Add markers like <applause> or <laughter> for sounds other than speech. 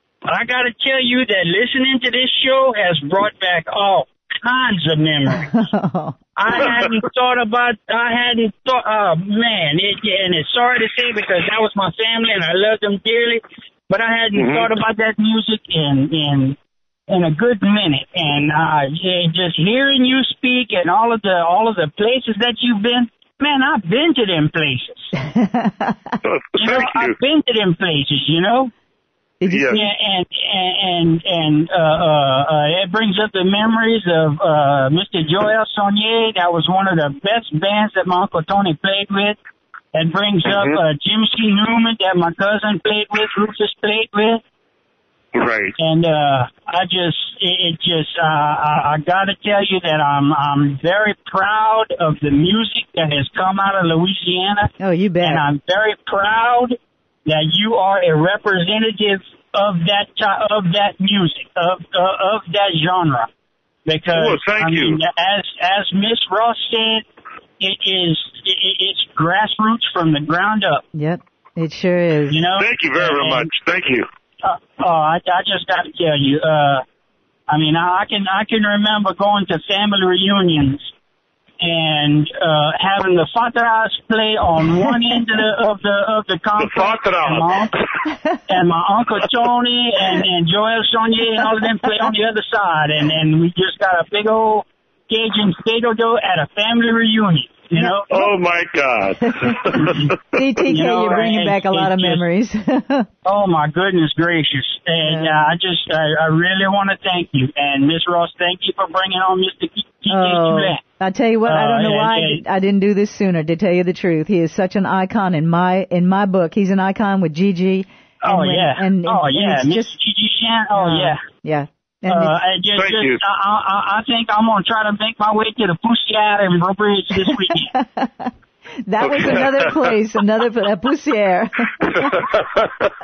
I gotta tell you that listening to this show has brought back all kinds of memories. <laughs> I hadn't thought about. I hadn't thought. Oh man, it, and it's sorry to say because that was my family and I loved them dearly, but I hadn't Mhm. thought about that music in in in a good minute. And uh, yeah, just hearing you speak and all of the all of the places that you've been, man, I've been to them places. <laughs> You know, thank you. I've been to them places. You know. Did you? Yes. Yeah, and and and, and uh, uh, uh, it brings up the memories of uh, Mr. Jo-El Sonnier. That was one of the best bands that my uncle Tony played with. It brings up Mhm. uh, Jim C. Newman that my cousin played with, Rufus played with, Right. and uh, I just it, it just uh, I, I got to tell you that I'm I'm very proud of the music that has come out of Louisiana Oh, you bet. and I'm very proud that you are a representative of that of that music of uh, of that genre because Well, thank I you. as as Miss Ross said it is it, it's grassroots from the ground up Yep. It sure is. you know Thank you very And- much. Thank you. uh, oh, I, I just got to tell you, uh, I mean, I, I can I can remember going to family reunions and uh, having the Fatras play on one end of the of the of the The and my, uncle, and my uncle Tony and and Jo-El Sonnier and all of them play on the other side, and and we just got a big old Cajun potato dough at a family reunion, you know. Oh my God. <laughs> DTK, TK, You know, you're bringing and back a lot of just- memories. <laughs> Oh my goodness gracious! And Yeah. uh, I just, I, I really want to thank you, and Miss Ross, thank you for bringing on Mr. K- oh, Toulette. I tell you what, I don't Uh, know yeah, why yeah. I didn't do this sooner. To tell you the truth, he is such an icon in my in my book. He's an icon with Gigi. Oh and yeah, and, oh yeah, it's Miss just Gigi Shinn. Oh uh, yeah. yeah. And Uh, I just, Thank just, you. I, I, I think I'm gonna try to make my way to the Pussy Island Bridge this weekend. <laughs> that was another place, another a poussière.